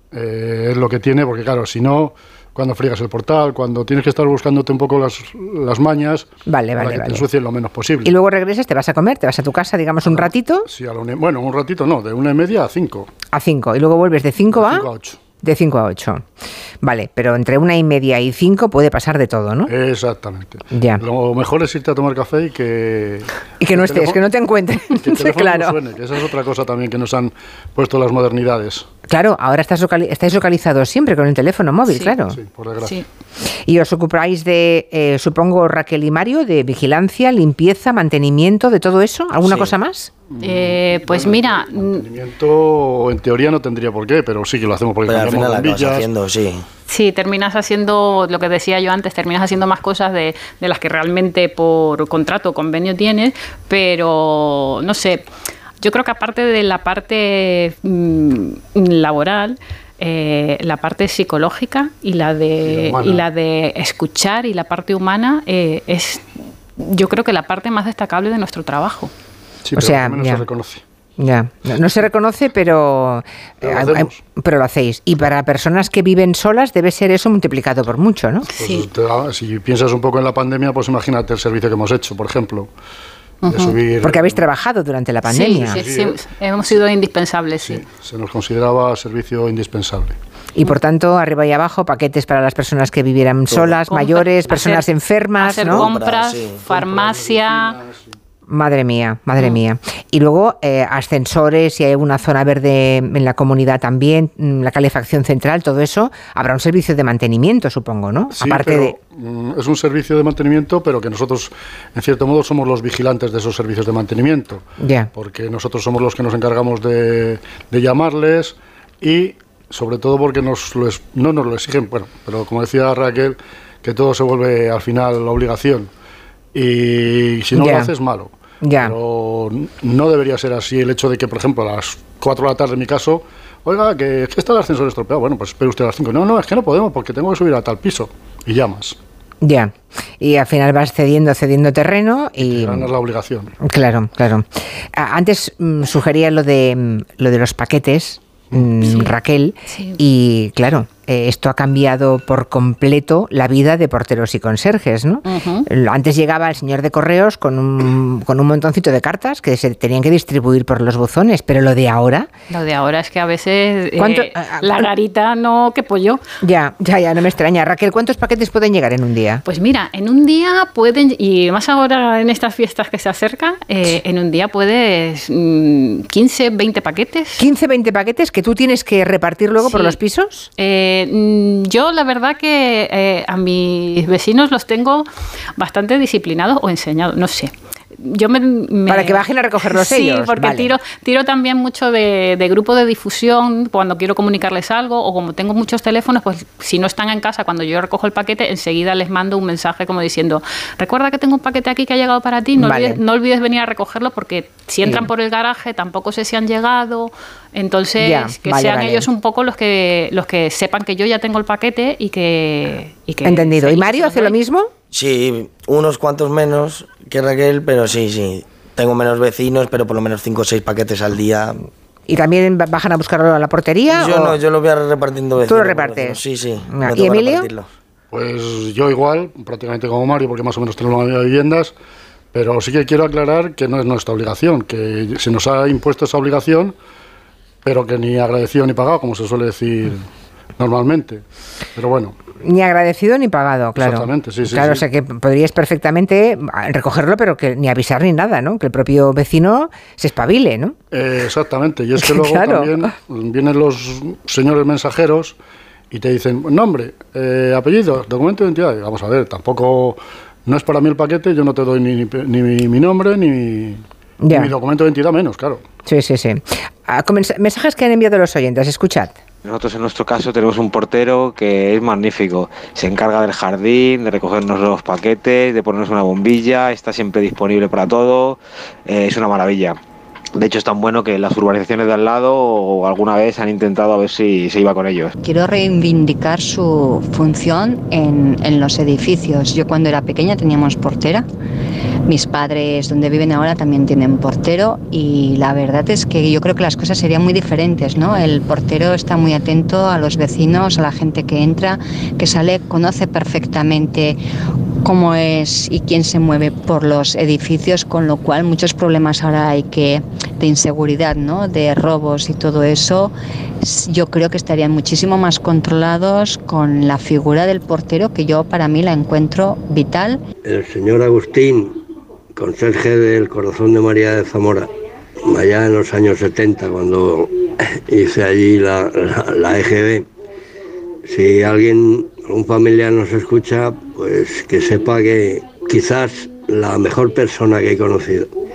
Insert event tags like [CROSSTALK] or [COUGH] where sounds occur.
Eh, es lo que tiene, porque claro, si no, cuando friegas el portal, cuando tienes que estar buscándote un poco las, las mañas, Vale, para vale, que vale. te ensucien lo menos posible. Y luego regresas, te vas a comer, te vas a tu casa, digamos, un ratito Sí, a la una y- bueno, un ratito no, de una y media a cinco. a 5. Y luego vuelves de 5 de a. cinco a ocho. De 5 a 8. Vale, pero entre una y media y 5 puede pasar de todo, Eh, ¿no? Exactamente. Ya. Lo mejor es irte a tomar café y que... y que no estés, que no te encuentres. [LAUGHS] [LAUGHS] que el teléfono no claro. suene, que esa es otra cosa también que nos han puesto las modernidades. Claro, ahora estás locali- estáis localizados siempre con el teléfono móvil, Sí. claro. Sí, por desgracia. Sí. Y os ocupáis de, eh, supongo, Raquel y Mario, de vigilancia, limpieza, mantenimiento, de todo eso. ¿Alguna Sí. cosa más? Eh, pues mira, mm, Mantenimiento, en teoría no tendría por qué, pero sí que lo hacemos porque Pero al cambiamos final la acabas Pues bombillas. haciendo, sí. sí, terminas haciendo lo que decía yo antes, terminas haciendo más cosas de, de las que realmente por contrato o convenio tienes, pero no sé, yo creo que aparte de la parte mm, laboral, eh, la parte psicológica y Y la la de humana. y la de escuchar y la parte humana eh, es yo creo que la parte más destacable de nuestro trabajo. Sí, O pero sea, al menos ya. se reconoce. Ya, no, no se reconoce, pero, Pero lo eh, hacemos. pero lo hacéis. Y para personas que viven solas debe ser eso multiplicado por mucho, ¿no? Pues te da- si piensas un poco en la pandemia, pues imagínate el servicio que hemos hecho, por ejemplo. De subir, Porque habéis trabajado durante la pandemia. Sí, sí, sí, hemos sido indispensables, sí. Sí, se nos consideraba servicio indispensable. Y por tanto, arriba y abajo, paquetes para las personas que vivieran solas, Compra- mayores, personas hacer- enfermas, hacer ¿no? compras, Compras, sí. farmacia, Madre mía, madre Mm. mía. Y luego eh, ascensores, si hay alguna zona verde en la comunidad también, mm, la calefacción central, todo eso, habrá un servicio de mantenimiento, supongo, ¿no? Sí, pero, mm, Es un servicio de mantenimiento, pero que nosotros, en cierto modo, somos los vigilantes de esos servicios de mantenimiento. Ya. Porque nosotros somos los que nos encargamos de, de llamarles y, sobre todo, porque nos lo es- no nos lo exigen. Bueno, pero como decía Raquel, que todo se vuelve al final obligación. Y si no Ya. lo haces, malo. Ya. Pero n- no debería ser así el hecho de que, por ejemplo, a las 4 de la tarde en mi caso, oiga, que, que está el ascensor estropeado. Bueno, pues espere usted a las 5. No, no, es que no podemos porque tengo que subir a tal piso. Y llamas. Ya. Y al final vas cediendo, cediendo terreno y... Ganas la obligación. Claro, claro. A- Antes mm, sugería lo de mm, lo de los paquetes, mm, Raquel, Sí. y claro, eh, esto ha cambiado por completo la vida de porteros y conserjes, ¿no? Ujú. Lo- Antes llegaba el señor de correos con un, con un montoncito de cartas que se tenían que distribuir por los buzones, pero lo de ahora, Lo de ahora es que a veces eh, ¿Cuánto- a- a- la garita no que pollo. ya, ya, ya, no me extraña. Raquel, ¿cuántos paquetes pueden llegar en un día? Pues mira, en un día pueden, y más ahora en estas fiestas que se acercan, eh, en un día puedes mm, 15, 20 paquetes. 15, 20 paquetes que tú tienes que repartir luego por Sí. los pisos. Eh, mm, yo la verdad que eh, a mis vecinos los tengo bastante disciplinados o enseñados, no sé. Yo me, me- Para que bajen a recogerlos sí, ellos, porque vale. tiro, tiro también mucho de, de grupo de difusión cuando quiero comunicarles algo o como tengo muchos teléfonos, pues si no están en casa cuando yo recojo el paquete, enseguida les mando un mensaje como diciendo, recuerda que tengo un paquete aquí que ha llegado para ti, no, Vale. olvides, no olvides venir a recogerlo porque si entran por el garaje tampoco sé si han llegado, entonces Ya, que vale, sean vale. ellos un poco los que los que sepan que yo ya tengo el paquete y que, y que Entendido. ¿Y Mario hace lo doy. mismo? Sí, unos cuantos menos que Raquel, pero sí, sí. Tengo menos vecinos, pero por lo menos 5 o 6 paquetes al día. ¿Y también ba- bajan a buscarlo a la portería? Yo o- no, yo lo voy a repartiendo vecinos. ¿Tú lo por repartes? vecinos. Sí, sí. Ah, me ¿y toca Emilio? repartirlo. Pues yo igual, prácticamente como Mario, porque más o menos tenemos la misma viviendas, pero sí que quiero aclarar que no es nuestra obligación, que se nos ha impuesto esa obligación, pero que ni agradecido ni pagado, como se suele decir normalmente. Pero bueno, Ni agradecido ni pagado, claro. Exactamente, sí, sí, Claro, sí. o sea que podrías perfectamente ah, recogerlo, pero que ni avisar ni nada, ¿no? Que el propio vecino se espabile, ¿no? Eh, exactamente, y [LAUGHS] es que luego Claro. también vienen los señores mensajeros y te dicen nombre, eh, apellido, documento de identidad. Y vamos a ver, tampoco no es para mí el paquete, yo no te doy ni, ni pe- ni mi- mi nombre ni, mi- ni Ya. mi documento de identidad menos, claro. Sí, sí, sí. Ah, comenz- Mensajes que han enviado los oyentes, escuchad. Nosotros en nuestro caso tenemos un portero que es magnífico. Se encarga del jardín, de recogernos los paquetes, de ponernos una bombilla, está siempre disponible para todo. Eh, es una maravilla. De hecho es tan bueno que las urbanizaciones de al lado o alguna vez han intentado a ver si se iba con ellos. Quiero reivindicar su función en, en los edificios. Yo cuando era pequeña teníamos portera. Mis padres donde viven ahora también tienen portero y la verdad es que yo creo que las cosas serían muy diferentes, ¿no? El portero está muy atento a los vecinos, a la gente que entra, que sale, conoce perfectamente cómo es y quién se mueve por los edificios, con lo cual muchos problemas ahora hay que de inseguridad, ¿no? De robos y todo eso, s- yo creo que estarían muchísimo más controlados con la figura del portero que yo para mí la encuentro vital El señor Agustín, conserje del Corazón de María de Zamora, allá en los años 70, cuando [LAUGHS] hice allí la, la- la EGB. Si alguien, un familiar nos escucha, pues que sepa que quizás la mejor persona que he conocido.